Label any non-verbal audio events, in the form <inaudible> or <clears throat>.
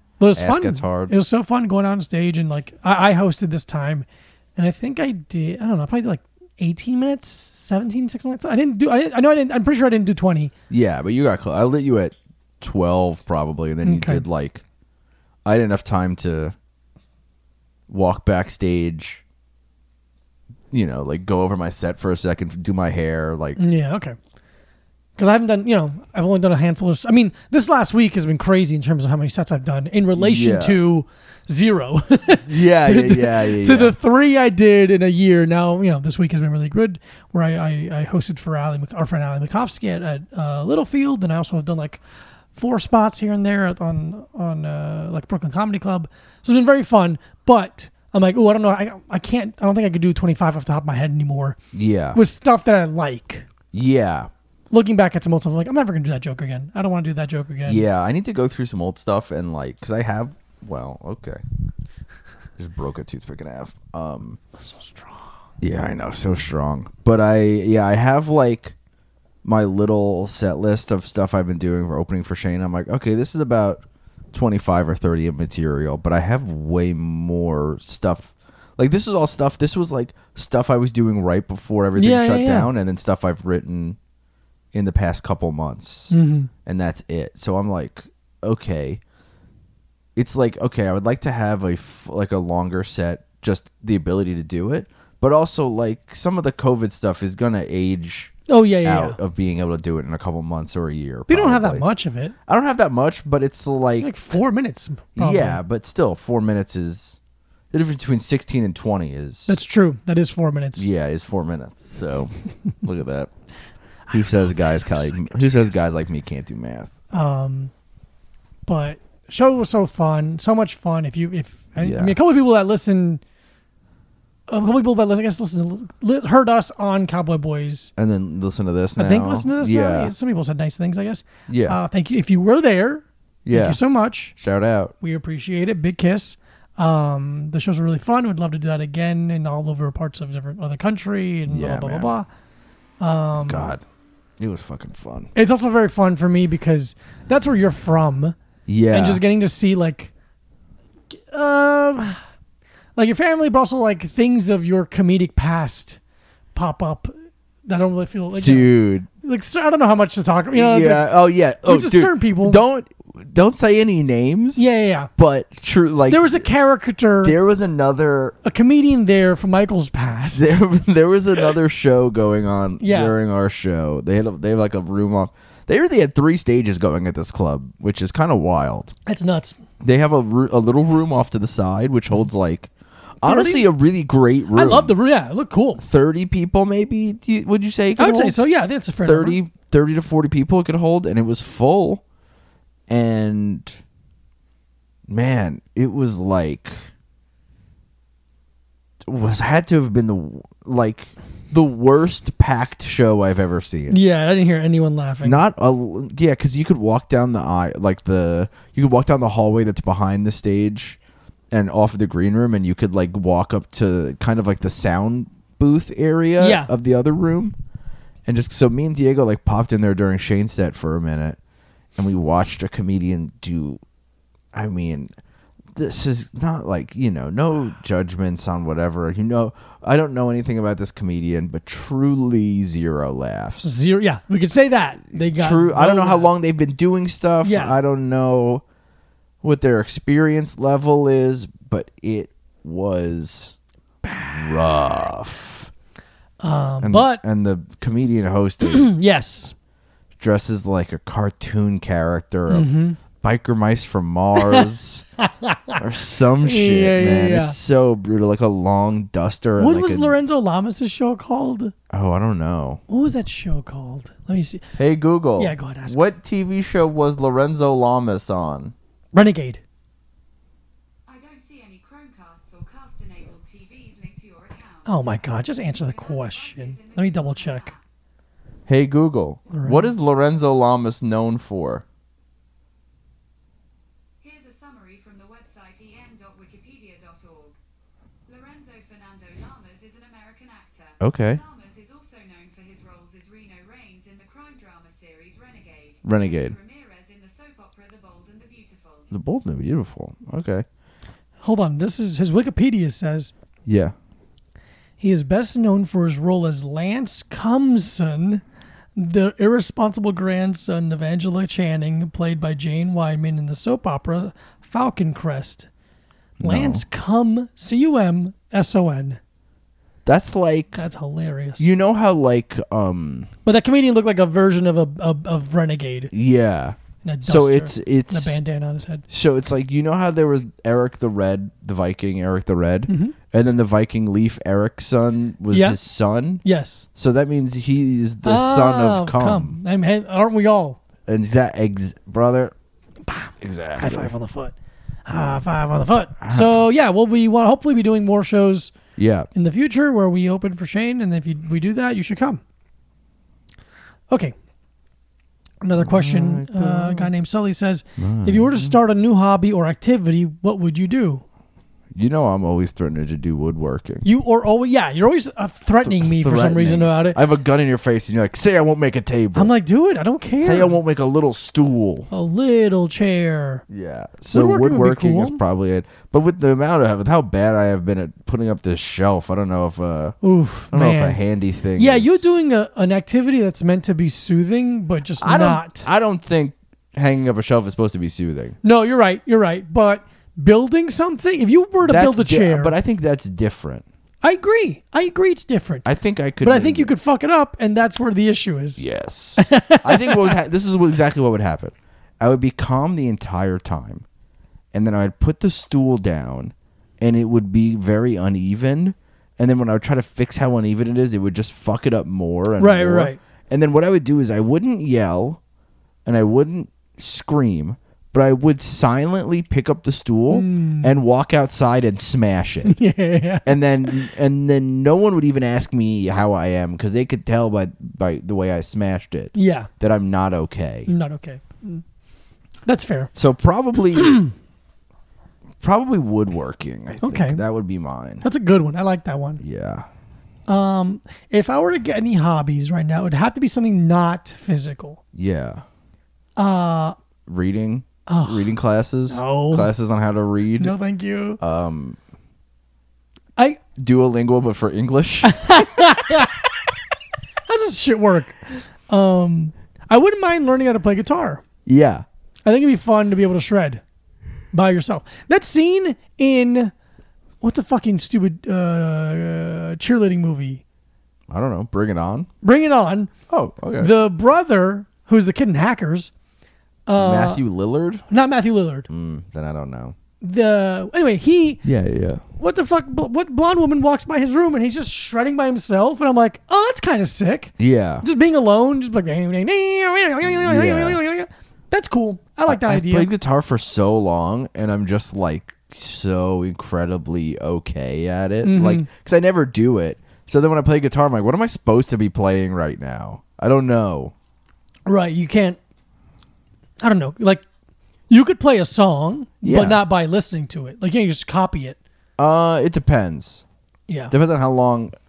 But it was Ass fun. gets hard. It was so fun going on stage and like I, I hosted this time, and I think I did. I don't know, probably did, like eighteen minutes, 17, 16 minutes. I didn't do. I, didn't, I know I didn't. I'm pretty sure I didn't do twenty. Yeah, but you got close. I lit you at twelve probably, and then Okay. you did like I had enough time to walk backstage. You know, like go over my set for a second, do my hair, like Yeah, okay. Because I haven't done. You know, I've only done a handful of. I mean, this last week has been crazy in terms of how many sets I've done in relation Yeah. to zero. <laughs> yeah, yeah, to- yeah, yeah, to yeah. the three I did in a year. Now, you know, this week has been really good where I, I, I hosted for Ali, Mc- our friend Ali Makovsky at, at uh, Littlefield. And I also have done like four spots here and there at, on, on uh, like Brooklyn Comedy Club. So it's been very fun. But I'm like, oh, I don't know. I, I can't, I don't think I could do 25 off the top of my head anymore yeah, with stuff that I like. yeah, Looking back at some old stuff, I'm like, I'm never going to do that joke again. I don't want to do that joke again. yeah. I need to go through some old stuff and like, cause I have. Well, okay, just broke a toothpick in half. Um, So strong. Yeah, I know, so strong. But I yeah, I have like my little set list of stuff I've been doing for opening for Shane. I'm like, okay, this is about 25 or 30 of material, but I have way more stuff. Like this is all stuff. This was like stuff I was doing right before everything Yeah, shut yeah, yeah. down and then stuff I've written in the past couple months. Mm-hmm. And that's it. So I'm like, okay, it's like okay i would like to have a f- like a longer set just the ability to do it but also like some of the covid stuff is gonna age Oh, yeah, yeah, out yeah. of being able to do it in a couple months or a year We don't have that probably. much of it. i don't have that much but it's like, Like four minutes. Probably. yeah but still four minutes is the difference between 16 and 20 is That's true. That is four minutes. yeah is four <laughs> minutes so look at that who says guys like, who says guys like me can't do math but show was so fun, so much fun. If you if I Yeah. mean a couple of people that listen, a couple of people that listen, I guess listen li- heard us on Cowboy Boys. and then listen to this now I think listen to this. now. yeah some people said nice things. I guess. Yeah. Uh, thank you if you were there. Yeah. Thank you so much. shout out We appreciate it. Big kiss. Um, the shows were really fun. We'd love to do that again in all over parts of different other country and Yeah, blah blah man. blah blah. Um, god it was fucking fun It's also very fun for me because that's where you're from. Yeah. and just getting to see like um like your family but also like things of your comedic past pop up that I don't really feel like dude. like so I don't know how much to talk you know it's yeah. like- oh yeah. Oh, Uh, just dude, certain people. Don't don't say any names. yeah yeah yeah But true, like there was a caricature there was another <laughs> a comedian there from Michael's past there, <laughs> there was another show going on Yeah. during our show. They had a, they had like a room off. They really had three stages going at this club, which is kind of wild. that's nuts They have a roo- a little room off to the side, which holds like honestly a really great room. Mm-hmm. I love the yeah it looked cool thirty people. Maybe do you, would you say? it I would could say hold? so yeah that's a fair 30, number. 30 to 40 people it could hold and it was full and man it was like was had to have been the like the worst packed show i've ever seen yeah I didn't hear anyone laughing not a yeah because you could walk down the aisle like the you could walk down the hallway that's behind the stage and off of the green room and you could like walk up to kind of like the sound booth area Yeah. of the other room and just so me and diego like popped in there during shane's set for a minute and we watched a comedian do i mean this is not like you know no judgments on whatever you know i don't know anything about this comedian but truly zero laughs zero yeah we could say that they got true. I don't know no how laugh. long they've been doing stuff. Yeah. I don't know what their experience level is, but it was rough. Um, and but- the, and the <clears throat> comedian hosting <laughs> yes dresses like a cartoon character of Mm-hmm. biker mice from Mars <laughs> or some shit, Yeah, yeah, man. yeah. It's so brutal, like a long duster. and what like was a- Lorenzo Lamas' show called Oh, I don't know. what was that show called let me see Hey Google. Yeah, go ahead, ask. What TV show was Lorenzo Lamas on? Renegade I don't see any Chromecast Oh my god, just answer the question. Let me double check. Hey Google, what is Lorenzo Lamas known for? Here's a summary from the website en.wikipedia.org. Lorenzo Fernando Lamas is an American actor. Okay. Lamas is also known for his roles as Reno Reigns in the crime drama series Renegade. Renegade. Luis Ramirez in the soap opera The Bold and the Beautiful. The Bold and the Beautiful. Okay. Hold on, this is his Wikipedia says Yeah. he is best known for his role as Lance Cumson, the irresponsible grandson of Angela Channing, played by Jane Wyman in the soap opera Falcon Crest. Lance Cum C U M S O N. That's like That's hilarious. you know how like um but that comedian looked like a version of a of, of renegade. yeah. In a So duster it's and a it's bandana on his head. so it's like you know how there was Eric the Red, the Viking Eric the Red, and then the Viking Leaf Eric's son was Mm-hmm. Yeah. Oh, his son. Yes. So that means he is the son of Cum. I mean, aren't we all? And that ex brother. Exactly. High five on the foot. High five on the foot. Uh-huh. So yeah, we'll be well, hopefully be doing more shows Yeah. in the future where we open for Shane, and if you, we do that, you should come. Okay. Another question. Uh, a guy named Sully says, "If you were to start a new hobby or activity, what would you do? You know I'm always threatening to do woodworking. You or always, yeah, you're always uh, threatening me for some reason Threatening. about it. I have a gun in your face, and you're like, "Say I won't make a table. I'm like, do it. I don't care. say I won't make a little stool." a little chair. Yeah. So Woodworking would woodworking, be is cool. probably it. But with the amount of how bad I have been at putting up this shelf, I don't know if uh, Oof, I don't man. know if a handy thing. yeah, is- you're doing a, an activity that's meant to be soothing, but just I don't. not. I don't think hanging up a shelf is supposed to be soothing. no, you're right. You're right. But building something, if you were to That's build a di- chair, but I think that's different. I agree. I agree. It's different. I think I could. but I think you could fuck it up, and that's where the issue is. Yes. I think what was ha- this is what, exactly what would happen. I would be calm the entire time, and then I would put the stool down, and it would be very uneven. And then when I would try to fix how uneven it is, it would just fuck it up more and Right, more. right. And then what I would do is I wouldn't yell, and I wouldn't scream, but I would silently pick up the stool and walk outside and smash it. Hmm. <laughs> Yeah. and then and then no one would even ask me how I am because they could tell by by the way I smashed it Yeah. that I'm not okay. Not okay. Mm. That's fair. <clears throat> So probably probably woodworking. I think. Okay. that would be mine. That's a good one. I like that one. Yeah, Um, if I were to get any hobbies right now, it would have to be something not physical. yeah. Uh, Reading, Ugh. reading classes, No. classes on how to read. no, thank you. Um, I <laughs> Duolingo, but for English. How does this shit work? Um, I wouldn't mind learning how to play guitar. yeah, I think it'd be fun to be able to shred by yourself. That scene in what's a fucking stupid uh, cheerleading movie? I don't know. Bring it on. Bring It On. Oh, okay. The brother, who's the kid in Hackers, Matthew Lillard. not Matthew Lillard. Mm, then I don't know. The anyway, he Yeah, yeah. what the fuck? bl- What blonde woman walks by his room and he's just shredding by himself, and I'm like, oh, that's kind of sick. Yeah. Just being alone, just like that's cool. I like that I've idea. played guitar for so long, and I'm just like so incredibly okay at it. Mm-hmm. Like, because I never do it. So then when I play guitar, I'm like, what am I supposed to be playing right now? I don't know. Right. You can't. I don't know. Like, you could play a song, Yeah. but not by listening to it. Like, you can just copy it. Uh, it depends. Yeah. Depends on how long.